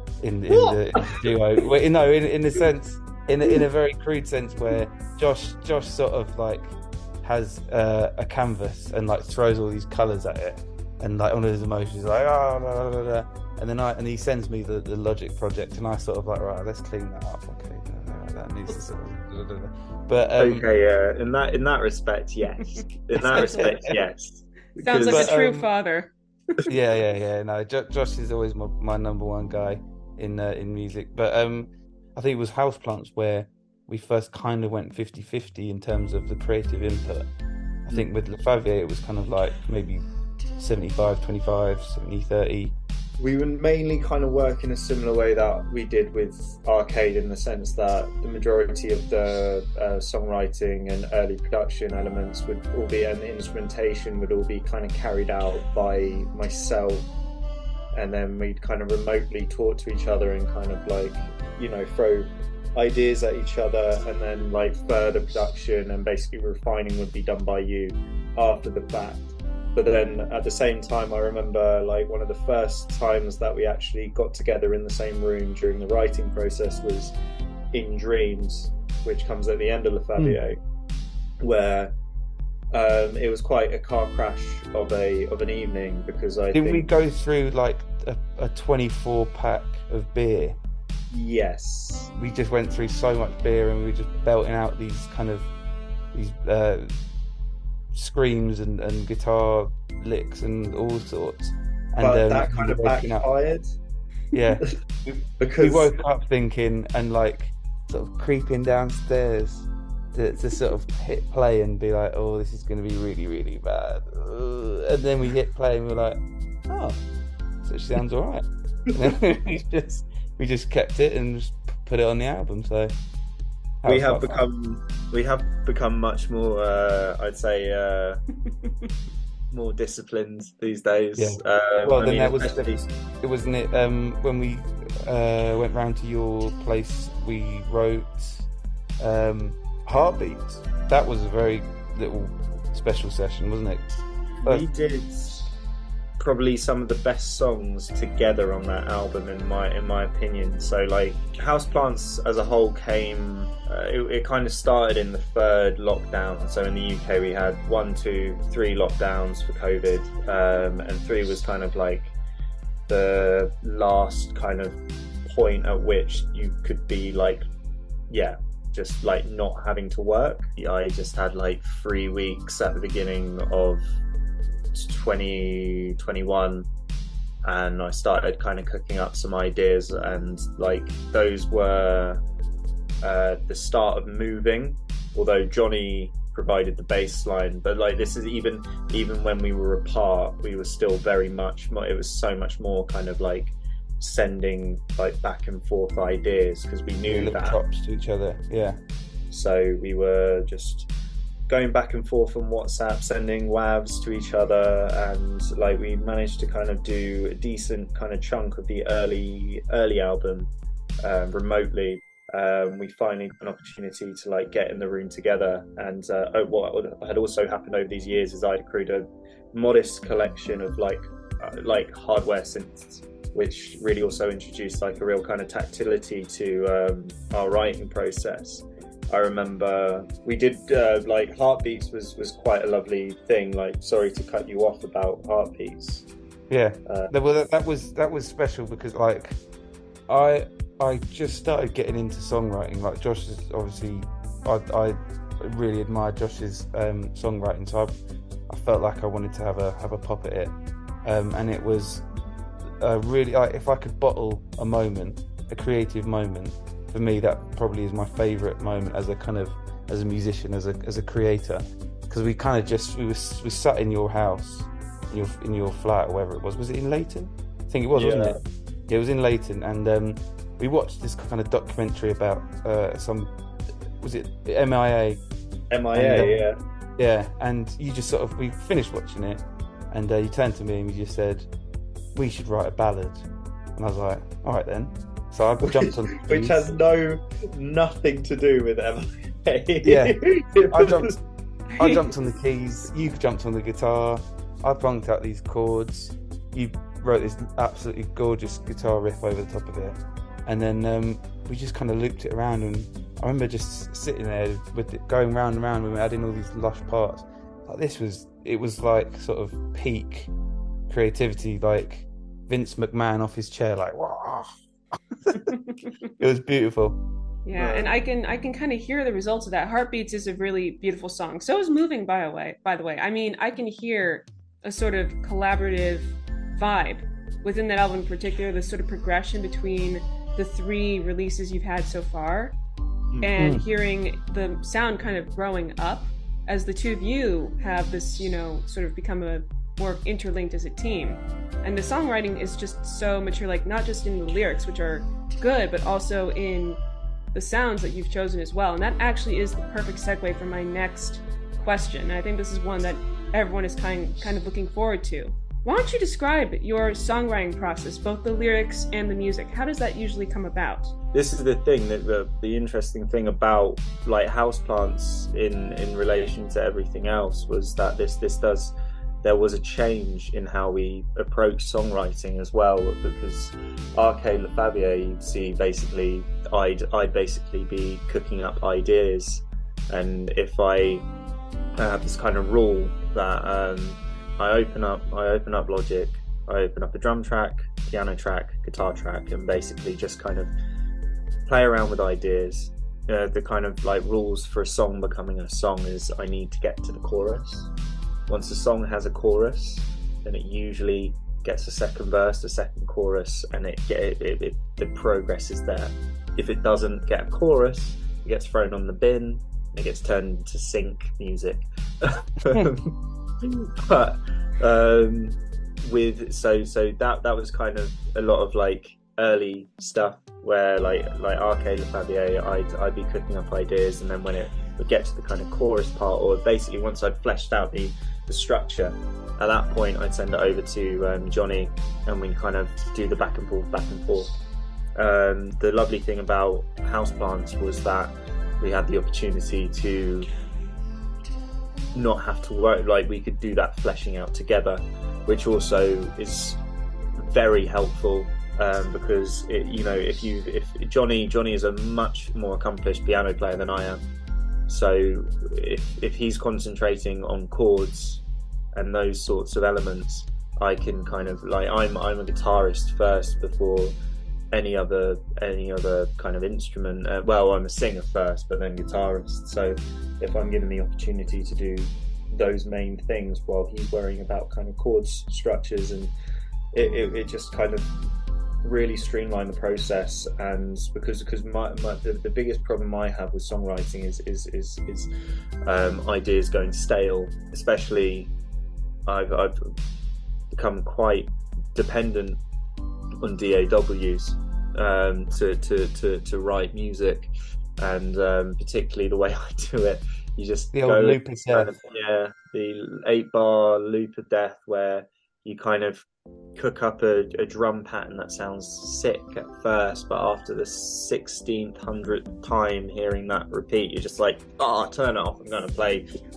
in, in, the, in the duo. Well, you know, in in a sense, in a, in a very crude sense, where Josh Josh sort of like has uh, a canvas and like throws all these colours at it, and like one of his emotions like ah, blah, blah, blah, and then I and he sends me the, the Logic project, and I sort of like right, let's clean that up. Okay, that needs to sort of, but um, okay yeah in that in that respect yes in that respect yes Sounds like Because- a true um, father. yeah, yeah, yeah. No, jo- Josh is always my, my number one guy in uh, in music. But um, I think it was Houseplants where we first kind of went 50-50 in terms of the creative input. I think with Le Faviére it was kind of like maybe 75 25 70 30 we would mainly kind of work in a similar way that we did with Arcade in the sense that the majority of the uh, songwriting and early production elements would all be, and the instrumentation would all be kind of carried out by myself. And then we'd kind of remotely talk to each other and kind of like, you know, throw ideas at each other. And then like further production and basically refining would be done by you after the fact but then at the same time i remember like one of the first times that we actually got together in the same room during the writing process was in dreams which comes at the end of Le Faviére, mm. where um, it was quite a car crash of a of an evening because I did think... we go through like a, a 24 pack of beer yes we just went through so much beer and we were just belting out these kind of these uh, screams and, and guitar licks and all sorts. And but um, that kind of backfired. Up. Yeah, because we woke up thinking and like sort of creeping downstairs to, to sort of hit play and be like, "Oh, this is going to be really, really bad." And then we hit play and we're like, "Oh, so it sounds all right." we just we just kept it and just put it on the album. So we have become we have become much more uh, I'd say uh, more disciplined these days. Yeah. Um, well, I then mean, that was it, wasn't it um, when we uh, went round to your place. We wrote um, Heartbeats. That was a very little special session, wasn't it? We did probably some of the best songs together on that album in my in my opinion so like houseplants as a whole came uh, it, it, kind of started in the third lockdown so in the uk we had one two three lockdowns for covid um, and three was kind of like the last kind of point at which you could be like yeah just like not having to work. I just had like three weeks at the beginning of 2021 and I started kind of cooking up some ideas and like those were uh, the start of moving although Jonny provided the baseline but like this is even even when we were apart we were still very much it was so much more kind of like sending like back and forth ideas because we knew yeah, that props to each other yeah so we were just going back and forth on WhatsApp, sending WAVs to each other, and like we managed to kind of do a decent kind of chunk of the early early album um, remotely. Um, we finally got an opportunity to like get in the room together. And uh, oh, what had also happened over these years is I'd accrued a modest collection of like uh, like hardware synths, which really also introduced like a real kind of tactility to um, our writing process. I remember we did uh, like heartbeats was was quite a lovely thing. Like, sorry to cut you off about heartbeats. Yeah, uh, well, that, that was that was special because like I I just started getting into songwriting. Like Josh is obviously I I really admired Josh's um, songwriting, so I, I felt like I wanted to have a have a pop at it, um, and it was really like if I could bottle a moment, a creative moment for me, that probably is my favourite moment as a kind of as a musician, as a as a creator, because we kind of just we were we sat in your house, in your in your flat or wherever it was. Was it in Leighton? I think it was, yeah. wasn't it? Yeah, it was in Leighton, and um, we watched this kind of documentary about uh, some was it MIA? MIA, and, um, yeah. Yeah, and you just sort of we finished watching it, and uh, you turned to me and you just said, "We should write a ballad," and I was like, "All right then." So I jumped on, which has no nothing to do with Emma. yeah, I jumped. I jumped on the keys. You jumped on the guitar. I plunked out these chords. You wrote this absolutely gorgeous guitar riff over the top of it, and then um, we just kind of looped it around. And I remember just sitting there with it going round and round. We were adding all these lush parts. Like this was, it was like sort of peak creativity, like Vince McMahon off his chair, like wow it was beautiful. Yeah, and I can I can kind of hear the results of that. Heartbeats is a really beautiful song. So is Moving by the way. By the way, I mean I can hear a sort of collaborative vibe within that album in particular. The sort of progression between the three releases you've had so far, mm-hmm. and hearing the sound kind of growing up as the two of you have this, you know, sort of become a more interlinked as a team. And the songwriting is just so mature, like not just in the lyrics, which are good, but also in the sounds that you've chosen as well. And that actually is the perfect segue for my next question. And I think this is one that everyone is kind kind of looking forward to. Why don't you describe your songwriting process, both the lyrics and the music? How does that usually come about? This is the thing that the, the interesting thing about like houseplants in in relation to everything else was that this this does there was a change in how we approach songwriting as well because Arcade LeFavier see basically I'd I'd basically be cooking up ideas and if I have this kind of rule that um, I open up I open up Logic, I open up a drum track, piano track, guitar track, and basically just kind of play around with ideas. Uh, the kind of like rules for a song becoming a song is I need to get to the chorus. Once a song has a chorus, then it usually gets a second verse, a second chorus, and it, it, it, it the progress is there. If it doesn't get a chorus, it gets thrown on the bin. It gets turned into sync music. but um, with so so that that was kind of a lot of like early stuff where like like Arcade LeFavier, I'd I'd be cooking up ideas, and then when it would get to the kind of chorus part, or basically once I'd fleshed out the the structure, at that point I'd send it over to um, Jonny, and we'd kind of do the back and forth, back and forth. Um, the lovely thing about houseplants was that we had the opportunity to not have to work, like we could do that fleshing out together which also is very helpful um, because it, you know if you if Jonny Jonny is a much more accomplished piano player than I am so if if he's concentrating on chords and those sorts of elements I can kind of like I'm I'm a guitarist first before any other any other kind of instrument. Uh, well, I'm a singer first, but then guitarist. So if I'm given the opportunity to do those main things while he's worrying about kind of chords structures and it, it, it just kind of really streamline the process and because because my, my the, the, biggest problem I have with songwriting is is is, is um, ideas going stale especially I've, I've become quite dependent on DAWs um, to, to, to, to write music, and um, particularly the way I do it. You just the old loop of death. Of, yeah, the eight bar loop of death, where you kind of cook up a, a, drum pattern that sounds sick at first, but after the sixteenth hundredth time hearing that repeat, you're just like, oh, turn it off. I'm going to play